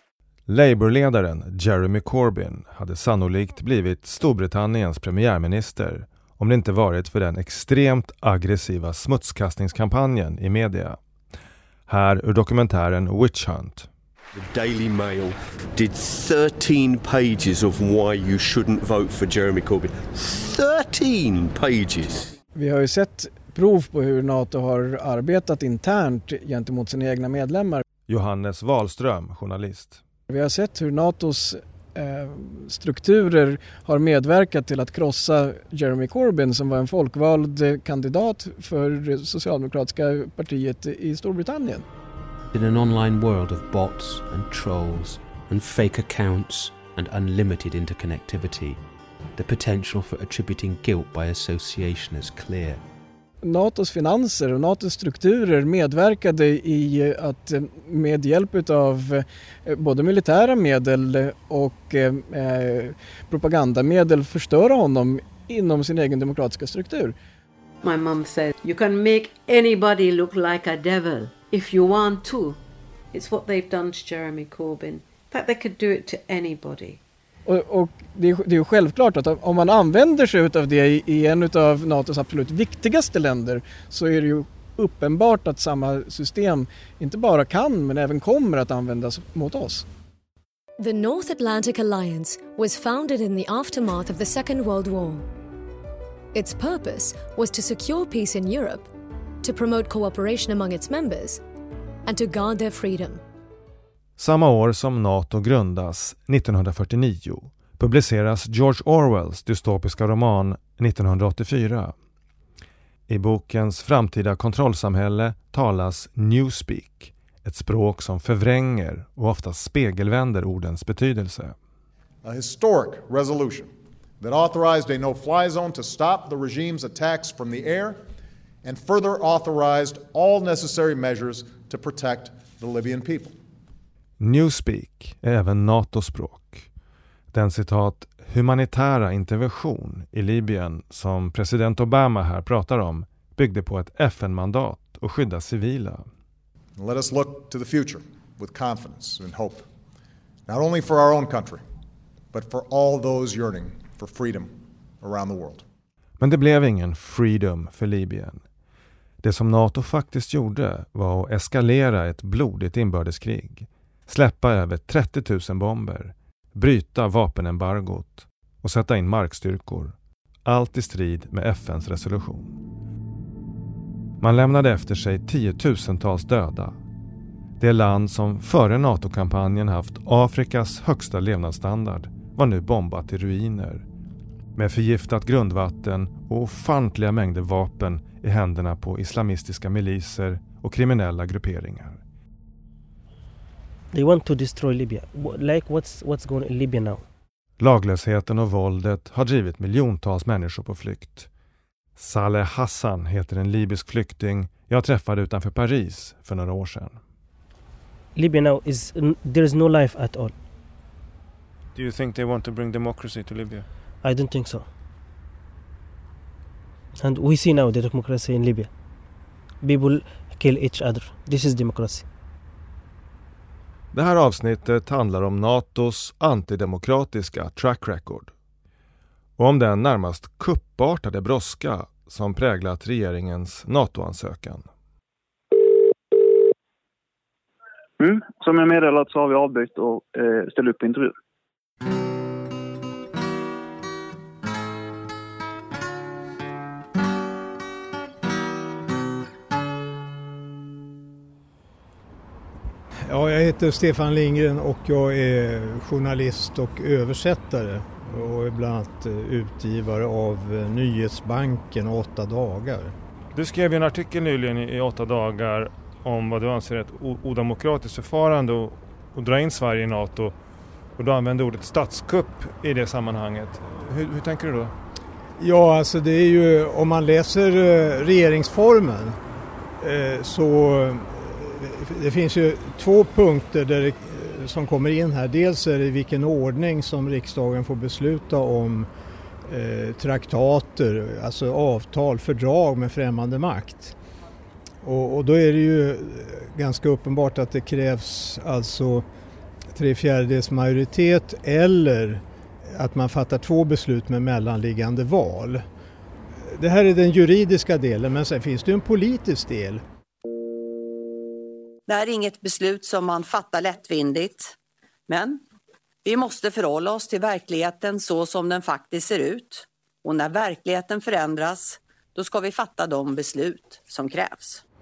Labourledaren Jeremy Corbyn hade sannolikt blivit Storbritanniens premiärminister om det inte varit för den extremt aggressiva smutskastningskampanjen i media. Här ur dokumentären Witch Hunt. The Daily Mail did 13 pages of why you shouldn't vote for Jeremy Corbyn. 13 pages! Vi har ju sett prov på hur NATO har arbetat internt gentemot sina egna medlemmar. Johannes Wahlström, journalist. Vi har sett hur NATOs eh, strukturer har medverkat till att krossa Jeremy Corbyn som var en folkvald kandidat för det Socialdemokratiska partiet i Storbritannien. In an online world of bots and trolls and fake accounts and unlimited interconnectivity, the potential for attributing guilt by association is clear. NATOs finanser och NATOs strukturer medverkade i att eh, med hjälp av eh, både militära medel och eh, eh, propagandamedel förstöra honom inom sin egen demokratiska struktur. My mom said, you can make anybody look like a devil if you want to. It's what they've done to Jeremy Corbyn. In fact, they could do it to anybody. Och, och det, är, det är självklart att om man använder sig av det i, i en av NATOs absolut viktigaste länder så är det ju uppenbart att samma system inte bara kan men även kommer att användas mot oss. The North Atlantic Alliance was founded in the aftermath of the Second World War. Its purpose was to secure peace in Europe, to promote cooperation among its members, and to guard their freedom. Samma år som NATO grundas, 1949, publiceras George Orwells dystopiska roman 1984. I bokens framtida kontrollsamhälle talas newspeak, ett språk som förvränger och ofta spegelvänder ordens betydelse. A historic resolution that authorized a no-fly zone to stop the regime's attacks from the air and further authorized all necessary measures to protect the Libyan people. Newspeak är även NATO-språk. Den citat humanitära intervention i Libyen som president Obama här pratar om byggde på ett FN-mandat att skydda civila. Let us look to the future with confidence and hope, not only for our own country, but for all those yearning for freedom around the world. Men det blev ingen freedom för Libyen. Det som NATO faktiskt gjorde var att eskalera ett blodigt inbördeskrig släppa över 30 000 bomber, bryta vapenembargot och sätta in markstyrkor. Allt i strid med FNs resolution. Man lämnade efter sig tiotusentals döda. Det land som före NATO-kampanjen haft Afrikas högsta levnadsstandard var nu bombat i ruiner med förgiftat grundvatten och ofantliga mängder vapen i händerna på islamistiska miliser och kriminella grupperingar. They want to destroy Libya. Like what's, what's going on in Libya now? Laglösheten och våldet har drivit miljontals människor på flykt. Saleh Hassan heter en libysk flykting jag träffade utanför Paris för några år sedan. Libya now is there is no life at all. Do you think they want to bring democracy to Libya? I don't think so. And we see now the democracy in Libya. People kill each other. This is democracy. Det här avsnittet handlar om NATOs antidemokratiska track record och om den närmast kuppartade brådska som präglat regeringens NATO-ansökan. Mm, som jag meddelat så har vi avböjt och eh, ställt upp intervju. Ja, jag heter Stefan Lindgren och jag är journalist och översättare och är bland annat eh, utgivare av eh, nyhetsbanken Åtta dagar. Du skrev en artikel nyligen i Åtta dagar om vad du anser är ett odemokratiskt förfarande och, och dra in Sverige i NATO. Och du använde ordet statskupp i det sammanhanget. Hur, hur tänker du då? Ja, alltså det är ju om man läser eh, regeringsformen så det finns ju två punkter där det, eh, som kommer in här. Dels är det i vilken ordning som riksdagen får besluta om eh, traktater, alltså avtal, fördrag med främmande makt. Och, och, då är det ju eh, ganska uppenbart att det krävs alltså tre fjärdedels majoritet eller att man fattar två beslut med mellanliggande val. Det här är den juridiska delen men sen finns det en politisk del. Det här är inget beslut som man fattar lättvindigt. Men vi måste förhålla oss till verkligheten så som den faktiskt ser ut. Och när verkligheten förändras, då ska vi fatta de beslut som krävs.